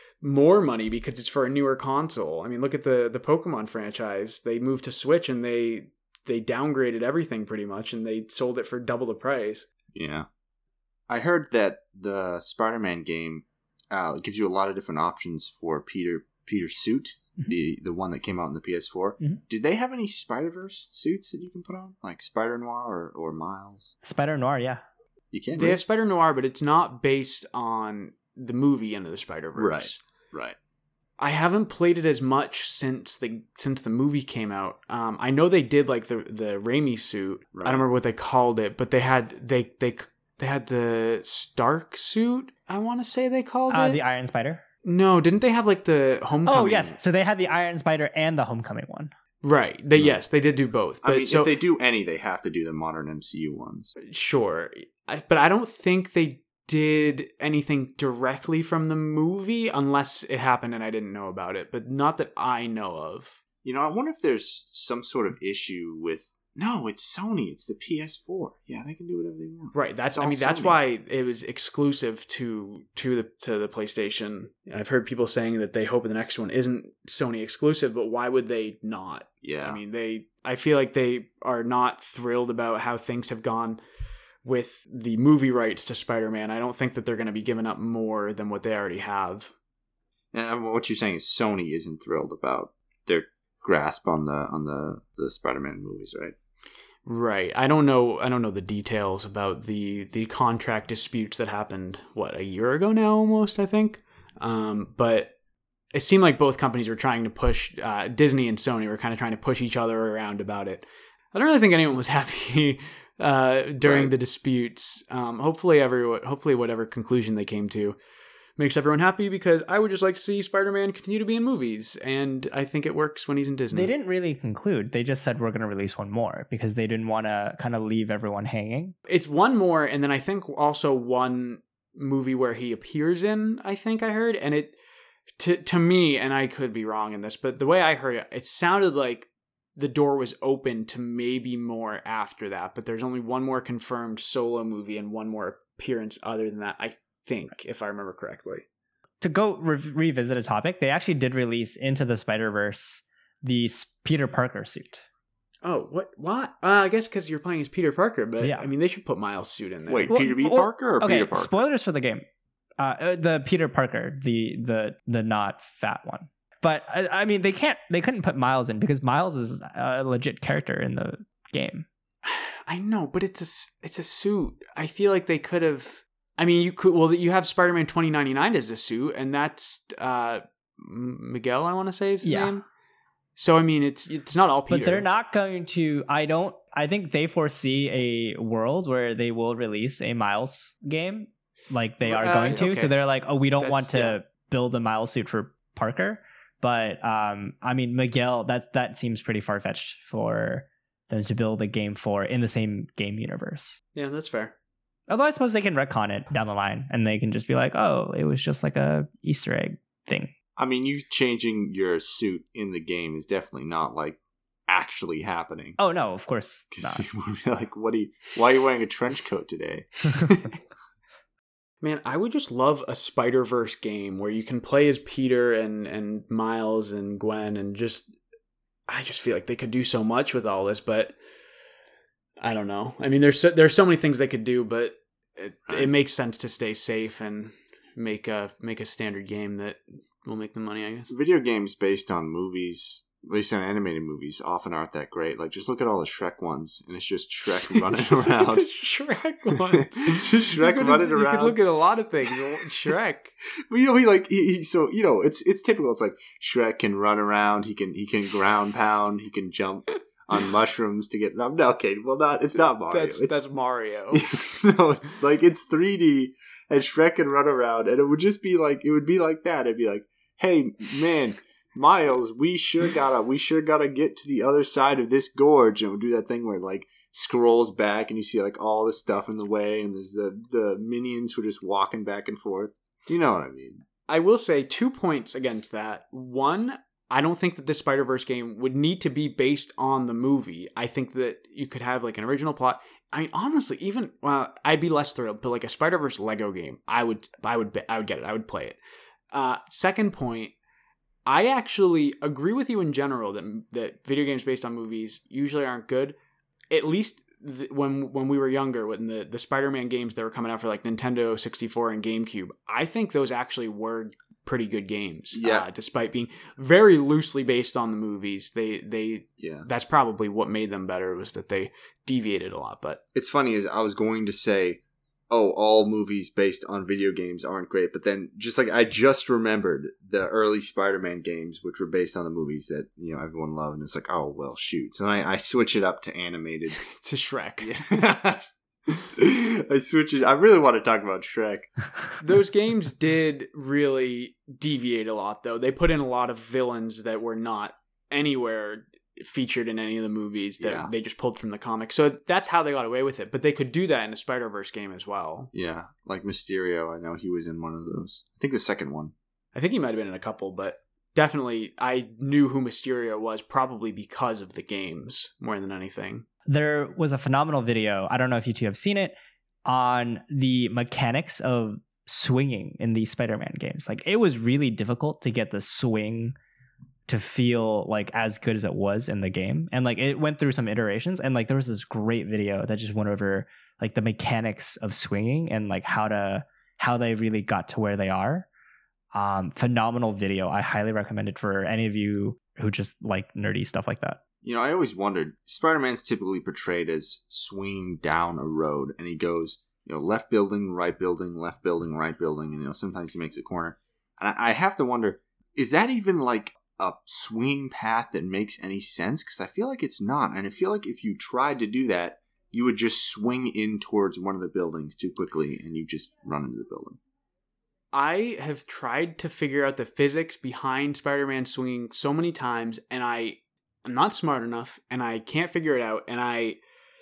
more money because it's for a newer console. I mean, look at the the Pokemon franchise. They moved to Switch and they they downgraded everything pretty much and they sold it for double the price. Yeah. I heard that the Spider-Man game uh, gives you a lot of different options for Peter Peter's suit, Mhm. the the one that came out in the PS4. Mhm. Did they have any Spider Verse suits that you can put on, like Spider Noir or, or Miles? Spider Noir, yeah. You can. They have Spider Noir, but it's not based on the movie Into the Spider Verse. Right. right. I haven't played it as much since the since the movie came out. Um, I know they did like the the Raimi suit. I don't remember what they called it, but they had they they they had the Stark suit. I want to say they called Uh, it. the Iron Spider. no, didn't they have like the Homecoming? Oh yes, so they had the Iron Spider and the Homecoming one. right. They Hmm. yes, they did do both. But I mean, so if they do any, they have to do the modern MCU ones. sure, I, but I don't think they did anything directly from the movie unless it happened and I didn't know about it. But not that I know of. You know, I wonder if there's some sort of issue with. No, it's Sony. It's the PS4. Yeah, they can do whatever they want. Right. That's. I mean, that's why it was exclusive to to the to the PlayStation. I've heard people saying that they hope the next one isn't Sony exclusive, but why would they not? Yeah. I mean, they. I feel like they are not thrilled about how things have gone with the movie rights to Spider-Man. I don't think that they're going to be giving up more than what they already have. And what you're saying is Sony isn't thrilled about their grasp on the on the the Spider-Man movies, right? Right. I don't know. I don't know the details about the the contract disputes that happened. What a year ago now, almost. I think. Um, but it seemed like both companies were trying to push. Uh, Disney and Sony were kind of trying to push each other around about it. I don't really think anyone was happy uh, during Right. the disputes. Um, hopefully, everyone. Hopefully, whatever conclusion they came to makes everyone happy because I would just like to see Spider-Man continue to be in movies, and I think it works when he's in Disney. They didn't really conclude. They just said we're going to release one more because they didn't want to kind of leave everyone hanging. it's one more and then i think also one movie where he appears in i think i heard and it to to me and i could be wrong in this but the way i heard it it sounded like the door was open to maybe more after that but there's only one more confirmed solo movie and one more appearance other than that i think if i remember correctly To go re- revisit a topic, they actually did release into the Spider Verse the Peter Parker suit. oh what what uh, i guess because you're playing as peter parker but Yeah. i mean they should put miles suit in there Wait, Well, Peter B. well, Parker or okay, Peter Parker? spoilers for the game. Uh, uh, the Peter Parker, the the the not fat one. But I, I mean, they can't. They couldn't put Miles in because Miles is a legit character in the game. I know, but it's a s- it's a suit. I feel like they could have. I mean, you could. Well, you have Spider Man twenty ninety nine as a suit, and that's uh, Miguel. I want to say is his Yeah. name. So I mean, it's it's not all Peter. But they're not going to. I don't. I think they foresee a world where they will release a Miles game, like they are Uh, going to. okay. So they're like, oh, we don't That's- want to yeah. build a Miles suit for Parker. But um, I mean, Miguel. That that seems pretty far fetched for them to build a game for in the same game universe. Yeah, that's fair. Although I suppose they can retcon it down the line, and they can just be like, oh, it was just like a Easter egg thing. I mean, you changing your suit in the game is definitely not like actually happening. Oh no, of course Because not. people would be like, "What are you? Why are you wearing a trench coat today?" Man, I would just love a Spider Verse game where you can play as Peter and and Miles and Gwen and just. I just feel like they could do so much with all this, but I don't know. I mean, there's so, there's so many things they could do, but it, it makes sense to stay safe and make a make a standard game that will make the money. I guess. Video games based on movies, at least on animated movies, often aren't that great. Like, just look at all the Shrek ones, and it's just Shrek running Just around. the Shrek ones. just You Shrek could- running you around. could look at a lot of things. Shrek. But you know, he like he, he so you know it's it's typical. It's like Shrek can run around. He can he can ground pound. He can jump on mushrooms to get. No, okay, well, not it's not Mario. That's it's, that's Mario. no, it's like it's 3D, and Shrek can run around, and it would just be like it would be like that. It'd be like, hey man, Miles, we sure gotta we sure gotta get to the other side of this gorge, and it would do that thing where it, like scrolls back, and you see like all the stuff in the way, and there's the the minions who are just walking back and forth. You know what I mean? I will say two points against that. One, I don't think that the Spider Verse game would need to be based on the movie. I think that you could have like an original plot. I mean, honestly, even well, I'd be less thrilled, but like a Spider Verse Lego game, I would, I would, I would get it. I would play it. Uh, second point, I actually agree with you in general that that video games based on movies usually aren't good. At least th- when when we were younger, when the the Spider Man games that were coming out for like Nintendo sixty four and GameCube, I think those actually were pretty good games. Yeah. Uh, despite being very loosely based on the movies, they they Yeah. that's probably what made them better was that they deviated a lot. But It's funny is I was going to say, oh, all movies based on video games aren't great, but then just like I just remembered the early Spider-Man games, which were based on the movies that you know everyone loved, and it's like, oh well, shoot. So I, I switch it up to animated. to Shrek, Yeah. I switch it. I really want to talk about Shrek. those games did really deviate a lot though. They put in a lot of villains that were not anywhere featured in any of the movies that Yeah. they just pulled from the comic. So that's how they got away with it. But they could do that in a Spider Verse game as well. Yeah, like Mysterio. I know he was in one of those. I think the second one. I think he might have been in a couple, but definitely I knew who Mysterio was probably because of the games more than anything. there was a phenomenal video. I don't know if you two have seen it on the mechanics of swinging in the Spider-Man games. Like it was really difficult to get the swing to feel like as good as it was in the game. And like it went through some iterations and like there was this great video that just went over like the mechanics of swinging and like how to how they really got to where they are. Um phenomenal video. I highly recommend it for any of you who just like nerdy stuff like that. You know, I always wondered. Spider-Man's typically portrayed as swinging down a road, and he goes, you know, left building, right building, left building, right building, and you know, sometimes he makes a corner. And I, I have to wonder, is that even like a swing path that makes any sense? Because I feel like it's not, and I feel like if you tried to do that, you would just swing in towards one of the buildings too quickly, and you just run into the building. I have tried to figure out the physics behind Spider-Man swinging so many times, and I am not smart enough, and I can't figure it out. And I,